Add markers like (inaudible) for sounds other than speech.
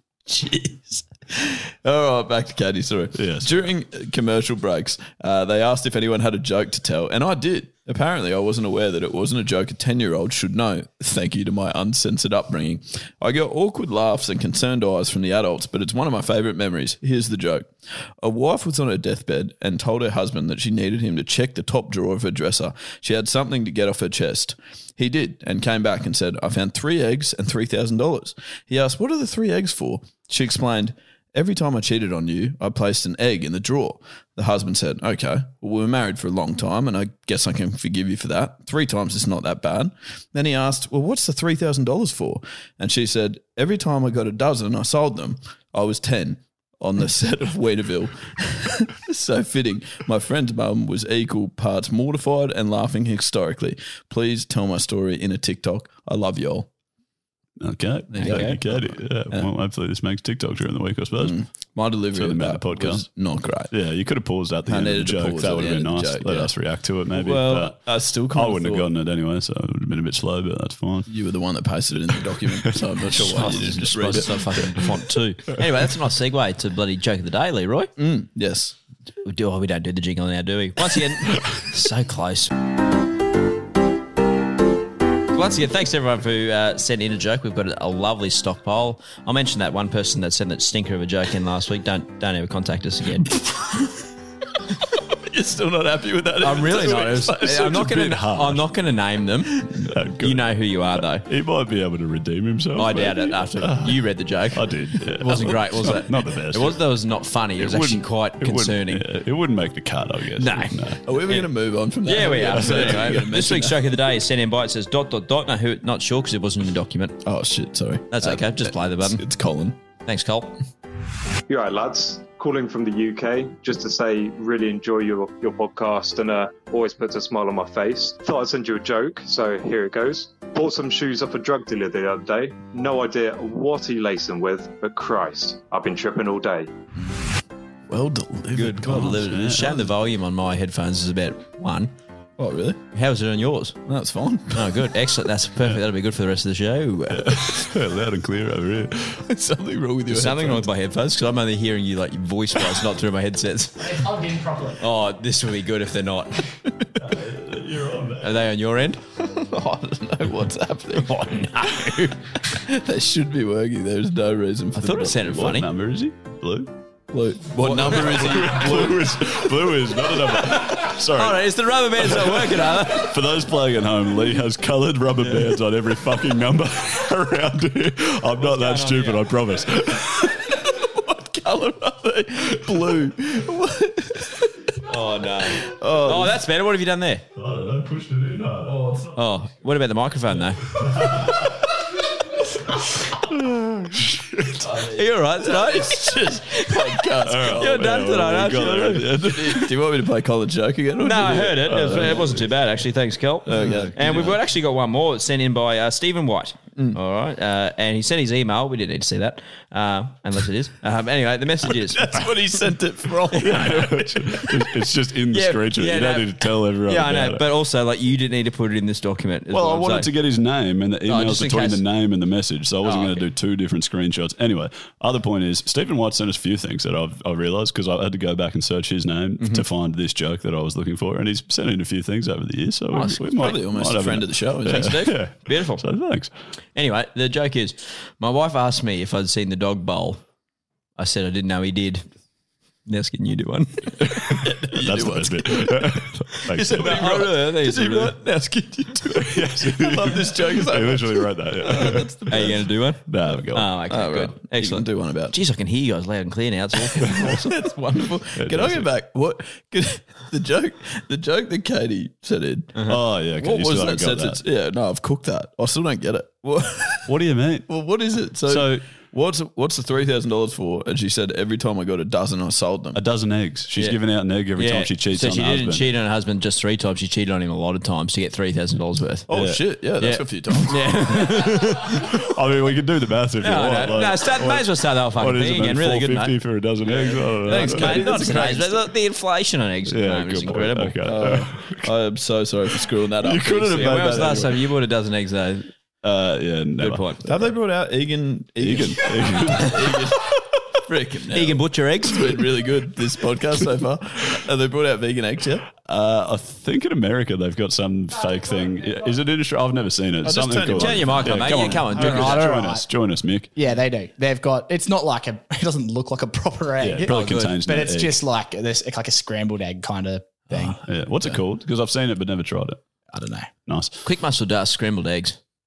Jeez. All right, back to Katie. Sorry. Yes. During commercial breaks, uh, they asked if anyone had a joke to tell, and I did. Apparently, I wasn't aware that it wasn't a joke a 10 year old should know. Thank you to my uncensored upbringing. I got awkward laughs and concerned eyes from the adults, but it's one of my favourite memories. Here's the joke A wife was on her deathbed and told her husband that she needed him to check the top drawer of her dresser. She had something to get off her chest. He did and came back and said, I found three eggs and $3,000. He asked, What are the three eggs for? She explained, Every time I cheated on you, I placed an egg in the drawer. The husband said, Okay, well, we were married for a long time, and I guess I can forgive you for that. Three times is not that bad. Then he asked, Well, what's the $3,000 for? And she said, Every time I got a dozen, I sold them. I was 10 on the (laughs) set of Wienerville. so fitting. My friend's mum was equal parts mortified and laughing historically. Please tell my story in a TikTok. I love y'all. okay, okay, Katie. Yeah, well, hopefully this makes TikTok during the week, I suppose. Mm. My delivery Something of about that the podcast. was not great. Yeah, you could have paused at the I end of the needed to joke. pause at That the would have been end of nice. the joke, Let yeah. us react to it, maybe. Well, but I still kind I of wouldn't have thought- gotten it anyway, so it would have been a bit slow, but that's fine. You were the one that posted it in the document, so I'm not sure (laughs) why you didn't just read It's not it. fucking font too. Anyway, that's a nice segue to bloody joke of the day, Leroy. Yes. We do. Oh, we don't do the jingle now, do we? (laughs) Once again, so close. Once again, thanks to everyone who uh, sent in a joke. We've got a, a lovely stockpile. I mentioned that one person that sent that stinker of a joke in last week. Don't don't ever contact us again. (laughs) You're still not happy with that. I'm really not. It's- it's I'm not such a going bit to. hard. I'm not going to name them. No, good. You know who you are, though. He might be able to redeem himself. I doubt it. After you read the joke, I did. yeah. It wasn't great, was Not- it? Not the best. It was. That was not funny. It, was actually wouldn't- quite it wouldn't- concerning. yeah, It wouldn't make the cut, I guess. No. Are we ever going to move on from that? Yeah, we are. So So (laughs) anyway, gonna this mention week's joke of the day is sent in by it says dot dot dot. No, who? Not sure because it wasn't in the document. that. Oh shit! Sorry. That's okay, just play the it's- button. It's Colin. Thanks, Cole. Yeah, lads. Calling from the UK just to say, really enjoy your, your podcast and uh, always puts a smile on my face. Thought I'd send you a joke, so here it goes. Bought some shoes off a drug dealer the other day. No idea what he laced them with, but Christ, I've been tripping all day. Well delivered. Good God, Colin. the- the shame the volume on my headphones is about one. Oh really? How is it on (laughs) yours? That's fine. Oh, good, excellent. That's perfect. That'll be good for the rest of the show. (laughs) Loud and clear over here. There's something wrong with your There's something wrong headphones. with my headphones because I'm only hearing you like voice wise, not through my headsets. Plugged in properly. Oh, this will be good if they're not. (laughs) You're on, mate. Are they on your end? (laughs) I don't know (laughs) what's happening. Oh no. (laughs) they should be working. There's no reason for I thought it sounded What funny. number is he? Blue? What, what number is he? (laughs) Blue is, blue is not a number. Sorry. Oh, no, it's the rubber bands not working, are they? For those playing at home, Lee has coloured rubber bands on every fucking number around here. I'm not that stupid, I promise. (laughs) What colour are they? Blue. Oh no. Oh, that's better. What have you done there? I pushed it in Oh, what about the microphone (laughs) though? Are you alright tonight? It's just Oh, podcast. (laughs) You're done tonight, aren't you? Do you want me to play Colin joke again? No, I (laughs) heard it. It, it wasn't too bad actually. Thanks, Kel. Okay. And we've got- actually got one more It's sent in by uh, Stephen White. All right, uh, and he sent his email. We didn't need to see that, uh, unless it is. Um, anyway, the message (laughs) is. That's what he sent it (laughs) from. it's just in the Yeah, screecher. yeah, you don't no. need to tell everyone. Yeah, I know, about it. but also like you didn't need to put it in this document. as Well, I I'm wanted saying. to get his name and the emails just in between case. the name and the message, so I wasn't Oh, going to okay. do two different screenshots. Anyway, other point is Stephen White sent us a few things that I've, I've realised because I had to go back and search his name Mm-hmm. to find this joke that I was looking for, and he's sent in a few things over the years. So we- Nice. we, He's might probably almost might a have friend an- of the show, isn't Yeah, he, Steve? (laughs) yeah. Beautiful. So thanks. Anyway, the joke is my wife asked me if I'd seen the dog bowl. I said I didn't know he did. Now can you do (laughs) one? That's the (laughs) best bit. thanks. Stephen. Oh, really? That is Did he really- (laughs) write? Now, can you do it? Yes. (laughs) I love this joke. It's He like- literally wrote that. (laughs) Yeah. Are you going to do one? no, go on. Oh, okay, Oh, good. right. Excellent. You can do one about. Jeez, I can hear you guys loud and clear now. It's (laughs) awful. That's wonderful. Can I go Fantastic. back? What (laughs) can, the joke? The joke that Katie said in. Oh, yeah. Okay, What you was still that haven't got sentence? Yeah, no, I've cooked that. I still don't get it. (laughs) What, What do you mean? well, what is it? So, So- what's what's the three thousand dollars for? And she said every time I got a dozen, I sold them. A dozen eggs. She's Yeah. giving out an egg every time she cheats so on she her didn't husband. cheat on her husband just three times. She cheated on him a lot of times to get three thousand dollars worth. oh yeah. shit! Yeah, that's Yeah. a few times. (laughs) Yeah, I mean, we can do the math if you (laughs) no, want. no, like- no start, may as well start that whole What is fucking thing it, man? again. Really good, 450 mate. for a dozen eggs. I don't know. Thanks, Okay. Mate, Katie, not that's today's, great. but look, the inflation on eggs at the Yeah, moment is good point. incredible. Uh, Okay. I am so sorry for screwing (laughs) that up. You couldn't have Actually, made When was the that last time you bought a dozen eggs though? Uh, yeah, never. Good point. Have they brought out Egan? Egan. Egan, (laughs) (laughs) Egan. freaking hell. Egan Butcher eggs. It's been really good this podcast so far. (laughs) Have they brought out vegan eggs (laughs) yet? Uh, I think in America they've got some fake thing. I- Is it in Australia? I've never seen Oh, it. just Something turn your- called- Turn your mic on, mate. Yeah, come on, Join, do it. us, All join right. us. Join us, Mick. Yeah, they do. They've got. It's not like a. It doesn't look like a proper Yeah, egg, it probably good. contains but no it's egg. Ah, just like this, like a scrambled egg kind of thing. Yeah. What's it called? Because I've seen it but never tried it. I don't know. Nice. Quick muscle dust, scrambled eggs.